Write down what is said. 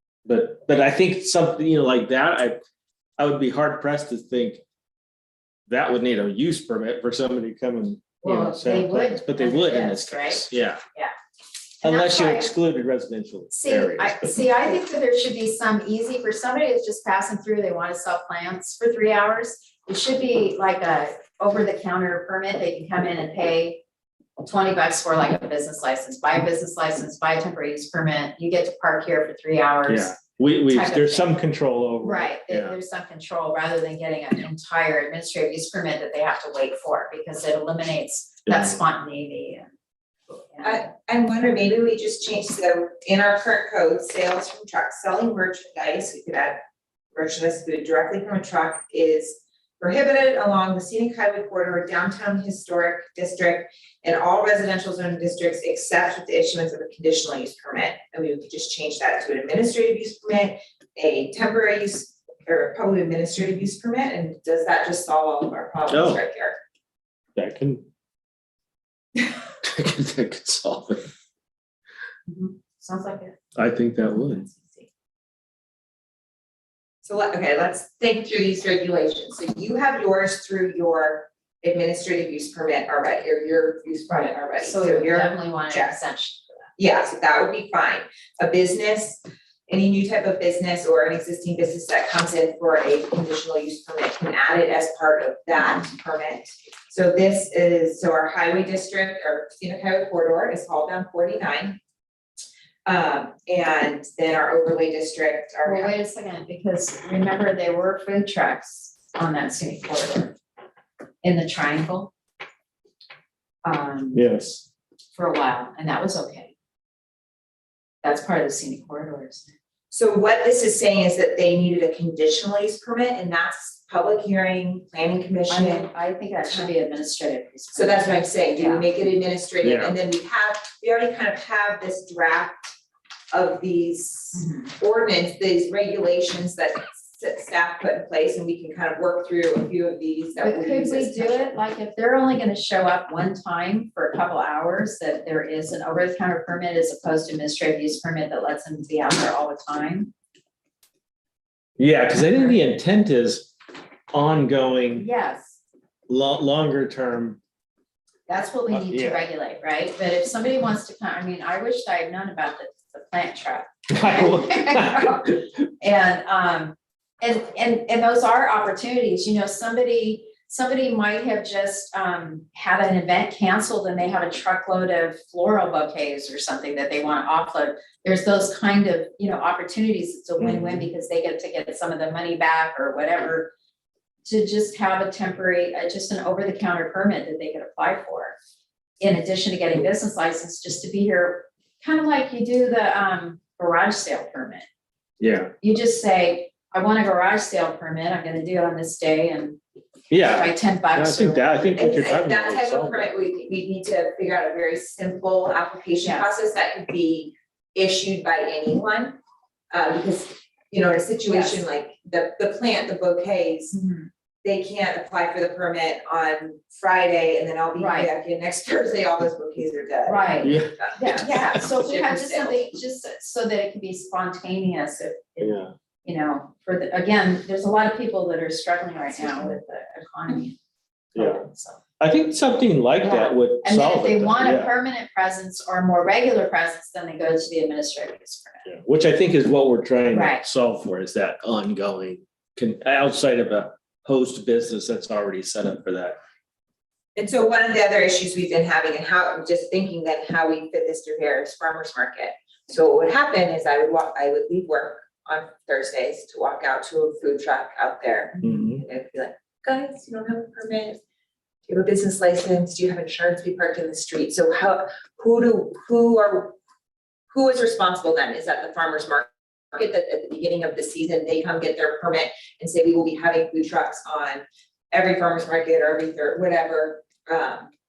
But, but I think something, you know, like that, I, I would be hard pressed to think that would need a use permit for somebody to come and, you know, Well, they sell would plants, but they under would in this this, right? case, yeah. Yeah. And that's Unless you why- excluded residential see, areas. I, but- see, I think that there should be some easy, for somebody that's just passing through, they wanna sell plants for three hours. It should be like a over-the-counter permit, they can come in and pay twenty bucks for like a business license, buy a business license, buy a temporary use permit, you get to park here for three hours. Yeah. We, we, type of there's thing. some control over. it, Right, there- Yeah. there's some control rather than getting an entire administrative use permit that they have to wait for because it eliminates Yeah. that spontaneity. and- and- I'm wondering, maybe we just change, so in our current code, sales from trucks, selling merchandise, we could add merchandise food directly from a truck is prohibited along the scenic highway corridor, downtown historic district, and all residential zoning districts except with the issuance of a conditional use permit. And we could just change that to an administrative use permit, a temporary use, or probably administrative use permit, and does that just solve all of our problems No. right here? That can. That could solve it. Sounds like it. I think that would. So let, okay, let's think through these regulations. So you have yours through your administrative use permit already, or your use permit already. So we you're- definitely want an check. exemption. Yeah, so that would be fine. A business, any new type of business or an existing business that comes in for a conditional use permit can add it as part of that permit. So this is, so our highway district or scenic highway corridor is hauled down forty-nine. Um, and then our overlay district, our. Well, wait a second, because remember there were food trucks on that scenic corridor in the triangle. Um, Yes. for a while, and that was okay. That's part of the scenic corridors. So what this is saying is that they needed a conditional use permit and that's public hearing, planning I commission. mean, I think that should be administrative. So that's what I'm saying, do Yeah. we make it administrative? Yeah. And then we have, we already kind of have this draft of these Mhm. ordinance, these regulations that s- staff put in place and we can kind of work through a few of these that But we could use we as. do it, like, if they're only gonna show up one time for a couple hours, that there is an over-the-counter permit as opposed to administrative use permit that lets them be out there all the time? Yeah, because I think the intent is ongoing, Yes, lo- longer term. that's what we Uh, need to yeah. regulate, right? But if somebody wants to come, I mean, I wish I had known about the, the plant truck. And, um, and, and, and those are opportunities, you know, somebody, somebody might have just, um, had an event canceled and they have a truckload of floral bouquets or something that they want to offload. There's those kind of, you know, opportunities, it's a win-win Mm-hmm. because they get to get some of the money back or whatever. To just have a temporary, uh, just an over-the-counter permit that they could apply for. In addition to getting business license, just to be here, kind of like you do the, um, garage sale permit Yeah, you just say, I want a garage sale permit, I'm gonna do it on this day and yeah. buy ten I bucks. think or- that, I think what And you're talking and about. that would type of solve that. permit, we, we need to figure out a very simple application Yeah. process that could be issued by anyone. Uh, because, you know, in a situation Yes. like the, the plant, the bouquets, Mhm. they can't apply for the permit on Friday and then I'll be Right. back here next Thursday, all those bouquets are dead. Right, Yeah, yeah, yeah, so if we have just Different something, just so that it can be spontaneous, if, if, yeah. you know, for the, again, there's a lot of people that are struggling right now with the economy. Yeah. So- I think something like that would And then if solve it. they though, want a yeah, permanent presence or a more regular presence, then they go to the administrative use permit. yeah. Which I think is what we're trying to Right. solve for is that ongoing, con- outside of a host business that's already set up for that. And so one of the other issues we've been having and how, I'm just thinking that how we fit this through here is farmer's market. So what would happen is I would walk, I would leave work on Thursdays to walk out to a food truck out there. Mhm. And I'd be like, guys, you don't have a permit. Do you have a business license? Do you have insurance? We parked in the street. So how, who do, who are, who is responsible then? Is that the farmer's market that at the beginning of the season, they come get their permit and say, we will be having food trucks on every farmer's market or every third, whatever. Um,